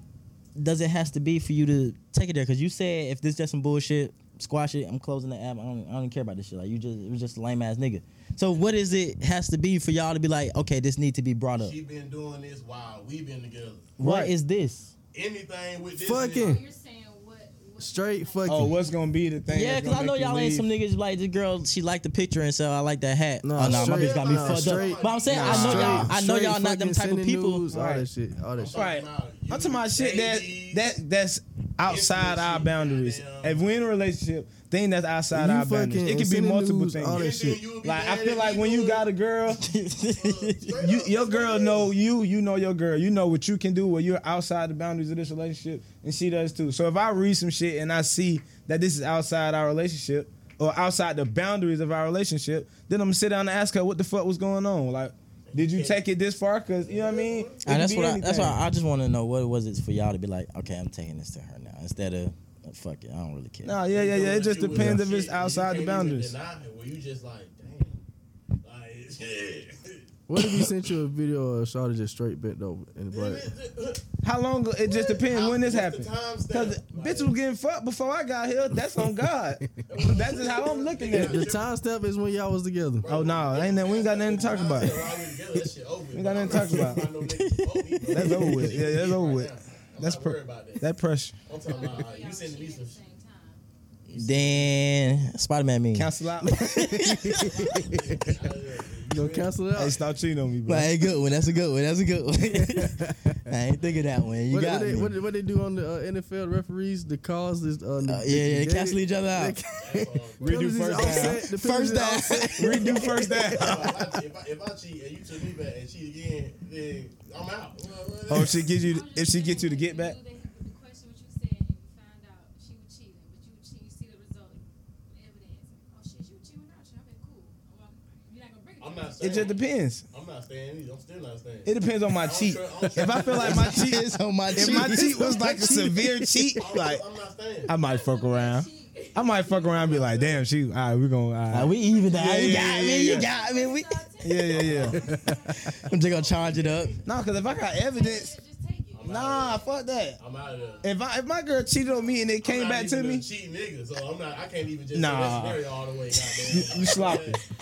does it has to be for you to take it there? Because you said if this just some bullshit, squash it. I'm closing the app. I don't, I don't even care about this shit. Like you just it was just a lame ass nigga. So what is it has to be for y'all to be like, okay, this need to be brought up. She been doing this while we been together. What Right. is this? Anything with this Fucking. nigga, You're saying what? what straight fucking. Oh, what's gonna be the thing? Yeah, that's because I gonna know make you y'all ain't leave? some niggas like this girl. She liked the picture and so I like that hat. Nah, oh, nah, my straight- bitch got me nah, fucked straight- up. But I'm saying I know Straight- y'all. I know straight y'all not fucking them type of sending people. News, all Right. that shit. All that shit. Right. I'm talking about shit that Babies. that that's outside our Intimacy, boundaries. goddamn. If we're in a relationship, thing that's outside You our boundaries. fucking It could be sending multiple news, Then all that things. shit. you'll be Like I mad feel if like he when you doing got a girl, it. Straight you up, your that's girl what it know is. you, you know your girl. You know what you can do when you're outside the boundaries of this relationship, and she does too. So if I read some shit and I see that this is outside our relationship or outside the boundaries of our relationship, then I'm gonna sit down and ask her what the fuck was going on. Like, did you take it this far? Cause you know what I mean. It And could that's be what I, that's anything. why I just want to know what was it for y'all to be like, okay, I'm taking this to her now instead of oh, fuck it, I don't really care. No, yeah, yeah, yeah. It just depends if it's outside the boundaries. Where you just like, damn, like, shit. What if he sent you a video of Shawty just straight bent over in the butt? How long? It just depends when this What's the happened. timestamp? Cause Like- bitch was getting fucked before I got here. That's on God. That's just how I'm looking at The it. time step is when y'all was together. Oh no, ain't that, we ain't got nothing to talk about. We got nothing to talk about. That's over with. Yeah, that's over with. That's per- worried about that. That pressure. I'm talking about uh, you y'all sending me cheated some at the shit. same time. Then Spider Man me. Like Cancel out. hey, You gonna cancel it out? stop cheating on me, bro. a good one. That's a good one. That's a good one. I ain't think of that one. You What, got what, they, me. what, what they do on the uh, NFL referees? The calls is uh, Uh, yeah, yeah, cancel each other out. Redo first down. down. First down. Redo first down. If I- if I- If I cheat and you took me back and cheat again, then I'm out. Well, well, Oh, if she gives you, I'm just if she saying, gets you to if get back. do that, The question what you said, and you find out she was cheating, but you cheat, you see the result, the evidence. Oh shit, you cheating out? Shit, I've been cool. I'm walking- You're not gonna bring it. I'm to not me. It just depends. I'm not staying either. I'm still not staying. It depends on my cheat. If I feel like my cheat is, on my if my cheat was like a severe cheat, I'm, like I'm not staying. I might fuck around. I might fuck around and be like, damn, she, all right, we're going, all right. we even now. Yeah, you yeah, got yeah, me. yeah. You got me. We, Yeah, yeah, yeah. I'm just gonna charge it up. No, because if I got evidence, Just take it. nah, fuck that. I'm out of there. If I if my girl cheated on me and it came I'm not back to even me, a cheating nigga, so I'm not. I can't even just Nah. nah. say that scenario all the way. Goddamn. you sloppy,